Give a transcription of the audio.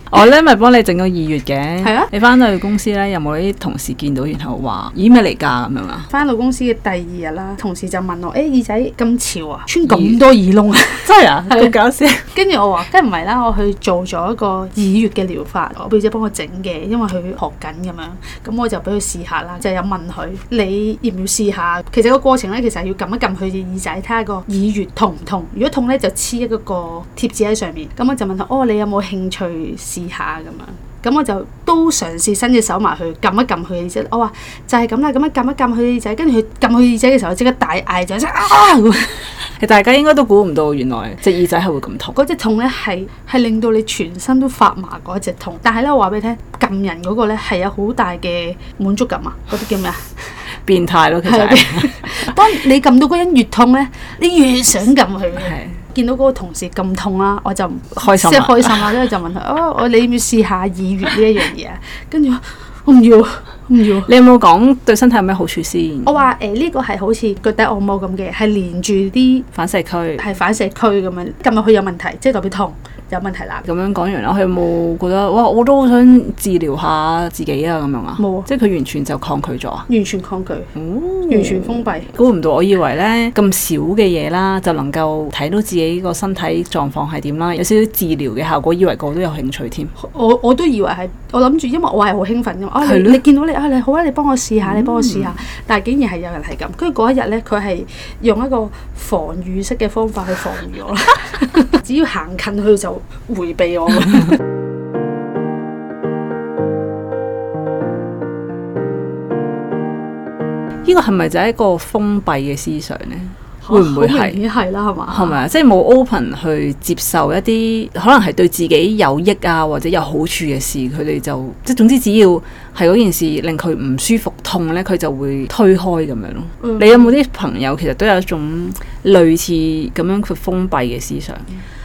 我咧咪幫你整個二月嘅，係啊你翻到去公司咧，有冇啲同事見到然後話咦咩嚟㗎咁樣啊？翻到公司嘅第二日啦，同事就問我：，誒、哎耳仔咁潮啊，穿咁多耳窿啊！真係啊，咁搞笑！ 跟住我話：，梗係唔係啦，我去做咗一個耳穴嘅療法，我表姐幫我整嘅，因為佢學緊咁樣，咁我就俾佢試下啦，就有問佢你要唔要試下？其實個過程咧，其實係要撳一撳佢嘅耳仔，睇下個耳穴痛唔痛。如果痛咧，就黐一個個貼紙喺上面。咁我就問佢：，哦，你有冇興趣試下咁樣？咁我就都嘗試伸隻手埋去撳一撳佢耳仔，我話就係咁啦，咁樣撳一撳佢耳仔，跟住佢撳佢耳仔嘅時候，即刻大嗌咗一聲啊！咁樣其實大家應該都估唔到，原來隻耳仔係會咁痛。嗰隻痛咧係係令到你全身都發麻嗰隻痛，但係咧我話俾你聽，撳人嗰個咧係有好大嘅滿足感啊！嗰啲叫 咩啊？變態咯，其實係係當你撳到嗰人越痛咧，你越想撳佢嘅。係見到嗰個同事咁痛啦，我就開心即係啊開心啦，跟住 就問佢：哦，我你要唔要試下耳穴呢一樣嘢啊？跟住我我唔要，我唔要。你有冇講對身體有咩好處先？我話誒呢個係好似腳底按摩咁嘅，係連住啲反射區咁係反射區咁樣撳入去有問題，即係代表痛有問題啦。樣講完啦，佢有冇覺得哇？我都好想治療下自己啊咁樣啊？冇啊即係佢完全就抗拒咗啊！完全抗拒，嗯完全封閉。估唔到，我以為呢咁少嘅嘢啦，就能夠睇到自己個身體狀況係點啦，有少少治療嘅效果，以為個都有興趣添。我我都以為係，我諗住，因為我係好興奮㗎嘛。啊，你係咯嗯你見到你啊，你好啊，你幫我試下，你幫我試下。但係竟然係有人係咁，跟住嗰一日咧，佢係用一個防禦式嘅方法去防禦 我 啦。只要行近佢就迴避我。呢個係咪就係一個封閉嘅思想呢？ 會唔會好係明？顯係啦，係嘛？係咪啊？即係冇 open 去接受一啲可能係對自己有益啊，或者有好處嘅事，佢哋就即係總之，只要係嗰件事令佢唔舒服、痛呢，佢就會推開咁樣咯。嗯你有冇啲朋友其實都有一種類似咁樣佢封閉嘅思想？